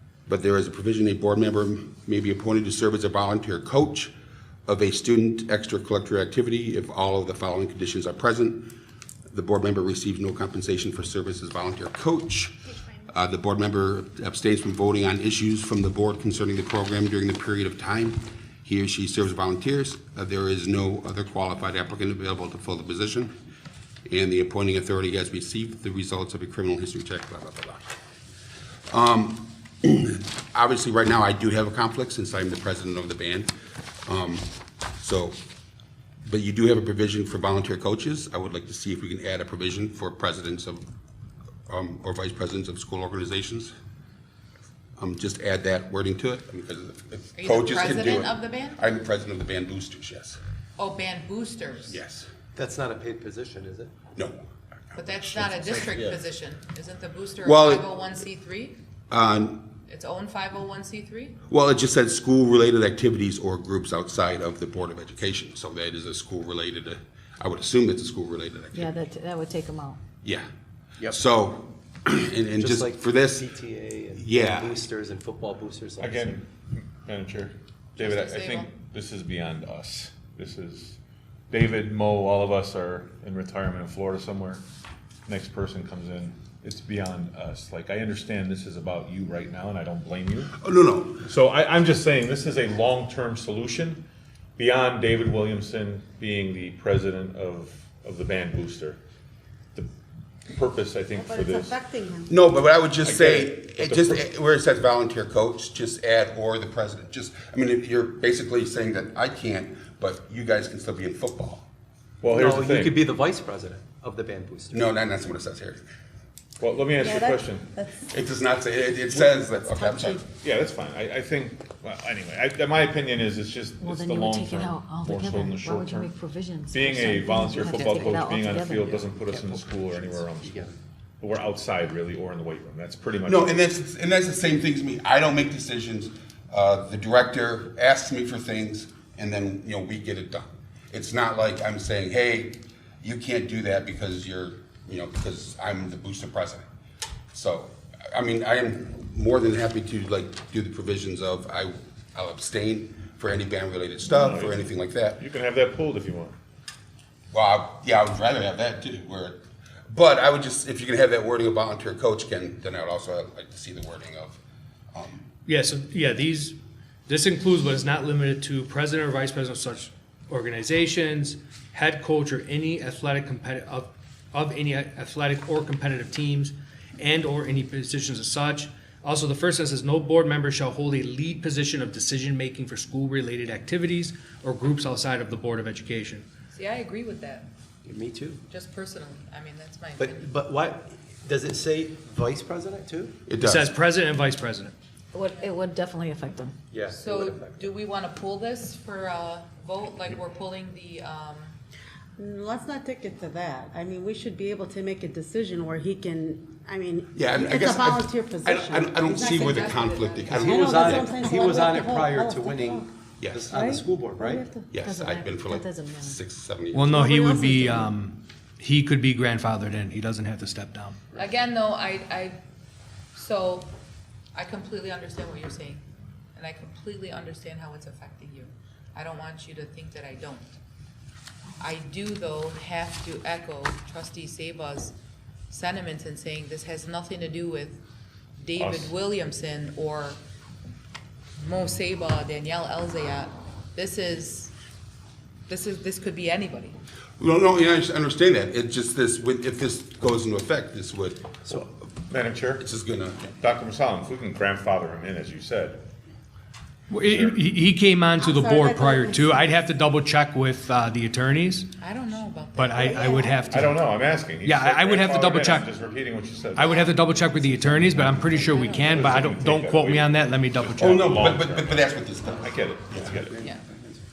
But there is a provision, a board member may be appointed to serve as a volunteer coach of a student extracurricular activity if all of the following conditions are present. The board member receives no compensation for service as volunteer coach. Uh, The board member abstains from voting on issues from the board concerning the program during the period of time he or she serves volunteers. Uh, There is no other qualified applicant available to fill the position. And the appointing authority has received the results of a criminal history check, blah, blah, blah, blah. Obviously, right now, I do have a conflict since I'm the president of the band. Um, So, but you do have a provision for volunteer coaches. I would like to see if we can add a provision for presidents of, um, or vice presidents of school organizations. Um, Just add that wording to it, because if- Are if you the coaches can do it. president of the band? I'm the president of the band boosters, yes. Oh, band boosters. Yes. That's not a paid position, is it? No. But that's not a district position. Isn't the booster a Well, it- Uh, five oh one C three? Its own five oh one C three? Well, it just said school-related activities or groups outside of the Board of Education. So that is a school-related, uh, I would assume that's a school-related activity. Yeah, that, that would take them out. Yeah. Yep. So, and, and Just just like for this, CTA and Yeah. boosters and football boosters. like- Again, Madam Chair, David, I Trustee I think Sable. this is beyond us. This is, David, Mo, all of us are in retirement in Florida somewhere. Next person comes in, it's beyond us. Like, I understand this is about you right now, and I don't blame you. oh, no, no, So I, I'm just saying, this is a long-term solution beyond David Williamson being the president of, of the band booster. The purpose, I think, But for it's this. affecting him. no, but what I would just I get say, it, but it the just, pr- eh, where it says volunteer coach, just add or the president, just, I mean, if you're basically saying that I can't, but you guys can still be in football. Well, here's No, the you could be thing. the vice president of the band boosters. No, not, that's what it says here. Well, let me ask you a question. It does not say, it, it says that, okay, I'm sorry. Yeah, that's fine. I, I think, well, anyway, I, my opinion is it's just, Well, it's then the you would long take it term, out more so altogether. than the Why short would you term. make provisions? for Being a something? volunteer You have to football take it coach, out being on the altogether. field doesn't put us in the school or anywhere on the school. together. But we're outside really, or in the weight room. That's pretty much. No, it. and that's, and that's the same thing as me. I don't make decisions. Uh, the director asks me for things and then, you know, we get it done. It's not like I'm saying, hey, you can't do that because you're, you know, because I'm the booster president. So, I mean, I am more than happy to like do the provisions of I, I'll abstain for any band-related stuff or anything like that. You can have that pulled if you want. Well, I- yeah, I would rather have that too, where, but I would just, if you can have that wording of volunteer coach, Ken, then I would also like to see the wording of, um, Yeah, so, yeah, these, this includes but is not limited to president or vice president of such organizations, head coach or any athletic competitive, of, of any athletic or competitive teams, and/or any positions as such. Also, the first sentence says, no board member shall hold a lead position of decision-making for school-related activities or groups outside of the Board of Education. See, I agree with that, Me too. just personally. I mean, that's my opinion. But, but why, does it say vice president too? It It says does. president and vice president. It would, it would definitely affect them. Yeah. it would So affect- do we want to pull this for a vote, like we're pulling the, um, Mm, Let's not take it to that. I mean, we should be able to make a decision where he can, I mean, Yeah, I mean, I it's guess. a volunteer I- I don't- position. I don't, I don't He's not see where the suggesting conflict, that. I He don't, know, was that's on what I'm it, saying, so he why was do we on have it to hold- prior hold to the winning Yes. this on the school board, right? yes, I've been for like That doesn't matter. six, seven years. Well, no, he Nobody else would is be, doing it. um, he could be grandfathered in. He doesn't have to step down. again, though, I, I, so I completely understand what you're saying. And I completely understand how it's affecting you. I don't want you to think that I don't. I do, though, have to echo trustee Saba's sentiments in saying this has nothing to do with David Us. Williamson or Mo Saba, Danielle Elzayat. This is, this is, this could be anybody. No, no, yeah, I just understand that. It's just this, would- if this goes into effect, this would, So, Madam Chair, it's just gonna, Dr. Masalim, if we can grandfather him in, as you said, Well, He, he he came on to I'm the sorry, board that's prior okay. to, I'd have to double check with uh, the attorneys, I don't know about that. but I, I would have I to, don't know, I'm asking. He Yeah, said I- I would have to grandfathered double in. I'm check. Just repeating what you said. I would have to double check with the attorneys, but I'm pretty sure we can, but I don't, don't quote me on that, let me double oh, check. no, but, but, but but that's what this does. I get it, I get it. Yeah.